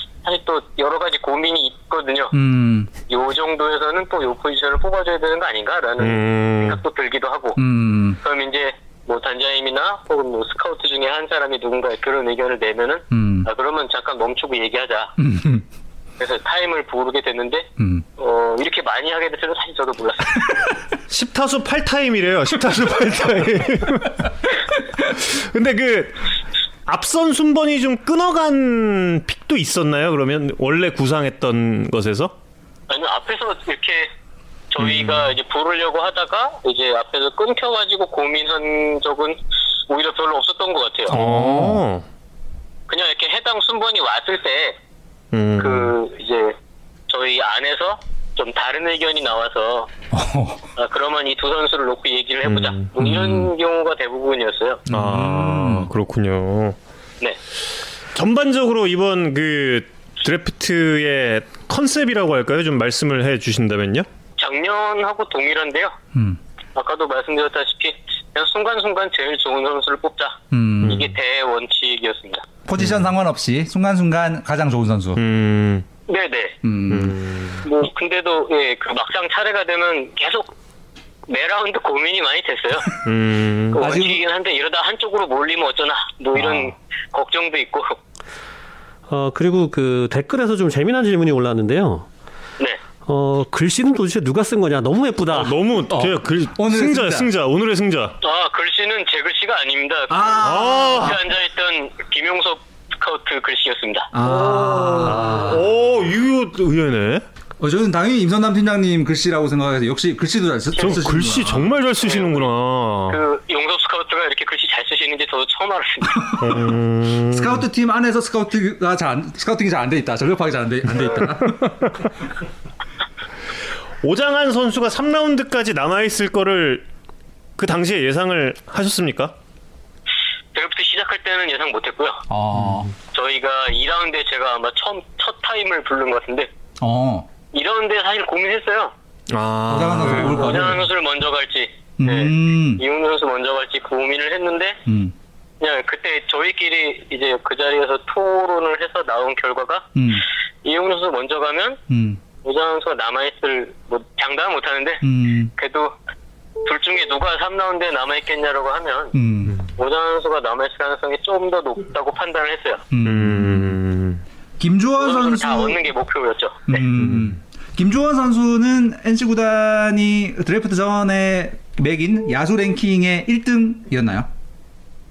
사실 또 여러 가지 고민이 있거든요. 음. 요 정도에서는 또 요 포지션을 뽑아줘야 되는 거 아닌가라는 음. 생각도 들기도 하고 음. 그럼 이제 뭐 단장님이나 혹은 뭐 스카우트 중에 한 사람이 누군가 그런 의견을 내면은 음. 아 그러면 잠깐 멈추고 얘기하자. 음. 그래서 타임을 부르게 됐는데 음. 어 이렇게 많이 하게 될 줄은 사실 저도 몰랐어요. 10타수 8타임이래요. 10타수 8타임. 근데 그 앞선 순번이 좀 끊어간 픽도 있었나요? 그러면 원래 구상했던 것에서? 아니 앞에서 이렇게 저희가 이제 부르려고 하다가 이제 앞에서 끊겨가지고 고민한 적은 오히려 별로 없었던 것 같아요. 어. 그냥 이렇게 해당 순번이 왔을 때 그 음. 이제 저희 안에서 좀 다른 의견이 나와서 어. 아, 그러면 이 두 선수를 놓고 얘기를 해보자. 음. 뭐 이런 경우가 대부분이었어요. 아, 그렇군요. 네. 전반적으로 이번 그 드래프트의 컨셉이라고 할까요? 좀 말씀을 해 주신다면요? 작년하고 동일한데요. 음. 아까도 말씀드렸다시피 그냥 순간순간 제일 좋은 선수를 뽑자. 음. 이게 대원칙이었습니다. 포지션 상관없이 순간순간 가장 좋은 선수. 음. 네네. 음. 뭐 근데도 예, 그 막상 차례가 되면 계속 매 라운드 고민이 많이 됐어요. 음. 그 아직- 원칙이긴 한데 이러다 한쪽으로 몰리면 어쩌나 뭐 이런 아. 걱정도 있고. 어 그리고 그 댓글에서 좀 재미난 질문이 올라왔는데요. 네. 어 글씨는 도대체 누가 쓴 거냐? 너무 예쁘다. 아, 너무 그냥 글 오늘의 승자 승자. 승자 오늘의 승자. 아 글씨는 제 글씨가 아닙니다. 아. 그 앉아 있던 김용석 스카우트 글씨였습니다. 아. 오, 이거 의외네. 어, 저는 당연히 임선남 팀장님 글씨라고 생각해서 역시 글씨도 잘 쓰, 저 쓰시는구나. 글씨 정말 잘 쓰시는구나. 그 용석 스카우트가 이렇게 글씨 잘 쓰시는지 저도 처음 알았습니다. 음. 스카우트 팀 안에서 스카우트가 잘 안, 스카우팅이 잘 안 돼 있다. 전력파악이 잘 안 돼 안 돼 있다. 오장한 선수가 3라운드까지 남아 있을 거를 그 당시에 예상을 하셨습니까? 드래프트 시작할 때는 예상 못했고요. 어. 저희가 2라운드에 제가 아마 처음 첫 타임을 부른 것 같은데 어. 2라운드에 사실 고민했어요. 아. 오장한 선수 올 거를. 오장한 선수를 먼저 갈지, 네. 음. 이용우 선수 먼저 갈지 고민을 했는데 음. 그냥 그때 저희끼리 이제 그 자리에서 토론을 해서 나온 결과가 음. 이용우 선수 먼저 가면 음. 선수가 남아있을 뭐 장담은 못하는데 음. 그래도 둘 중에 누가 3라운드에 남아있겠냐라고 하면 음. 오장한 선수가 남아있을 가능성이 좀 더 높다고 판단을 했어요. 음. 음. 선수를 선수 다 얻는 게 목표였죠. 네. 음. 김주원 선수는 NC 구단이 드래프트 전에 매긴 야수 랭킹의 1등이었나요?